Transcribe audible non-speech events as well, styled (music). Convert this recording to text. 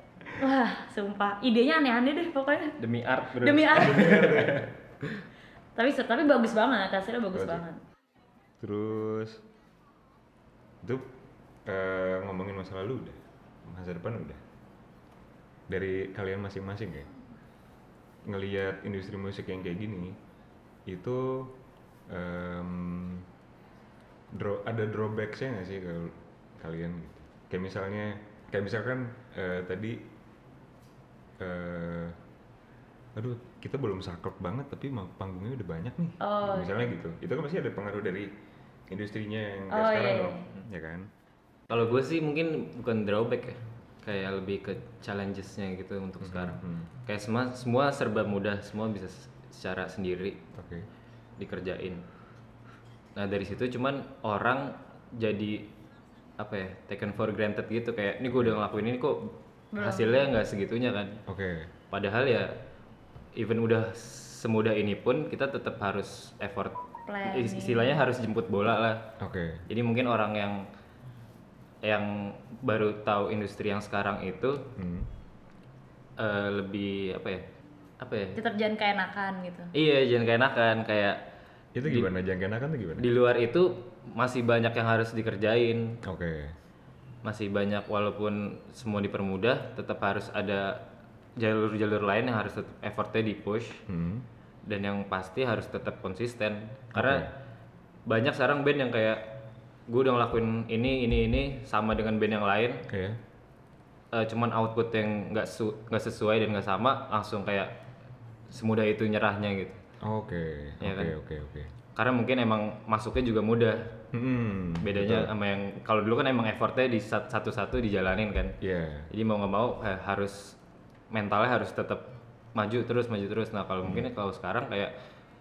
wah sumpah idenya aneh-aneh deh pokoknya demi art bro demi (laughs) apa tapi tapi bagus banget hasilnya bagus Bagus. banget terus itu eh, ngomongin masa lalu udah masa depan udah dari kalian masing-masing ya ngelihat industri musik yang kayak gini itu em, draw- ada drawbacksnya nggak sih kalau kalian gitu kayak misalnya kayak misalkan eh, tadi eh, aduh kita belum saklek banget tapi ma- panggungnya udah banyak nih Oh, misalnya gitu itu kan pasti ada pengaruh dari industrinya yang kayak Oh, sekarang iya, iya. dong ya kan kalau gue sih mungkin bukan drawback ya kayak lebih ke challengesnya gitu untuk sekarang hmm. kayak semua semua serba mudah semua bisa s- secara sendiri oke dikerjain Nah dari situ cuman orang jadi apa ya taken for granted gitu kayak ini gue Hmm. udah ngelakuin ini kok hasilnya nggak segitunya kan. Oke. Padahal ya even udah semudah ini pun kita tetap harus effort. Iya. Planning. Istilahnya harus jemput bola lah. Oke. Jadi mungkin orang yang yang baru tahu industri yang sekarang itu Hmm. eh, lebih apa ya? Apa ya? Tetap jangan keenakan gitu. Iya, jangan keenakan kayak Itu gimana? Jangan enakan tuh gimana? di luar itu masih banyak yang harus dikerjain, Oke. masih banyak walaupun semua dipermudah, tetap harus ada jalur-jalur lain yang harus tetap effortnya di push Hmm. dan yang pasti harus tetap konsisten karena banyak sekarang band yang kayak gue udah ngelakuin ini ini ini sama dengan band yang lain Iya. eh, cuman output yang nggak su- nggak sesuai dan nggak sama langsung kayak semudah itu nyerahnya gitu Oke. Iya Oke. Oke. Oke. karena mungkin emang masuknya juga mudah Hmm. bedanya sama yang kalau dulu kan emang effortnya di sat- satu-satu dijalanin kan Iya. jadi mau nggak mau eh, harus mentalnya harus tetap maju terus maju terus nah kalau mungkin kalau sekarang kayak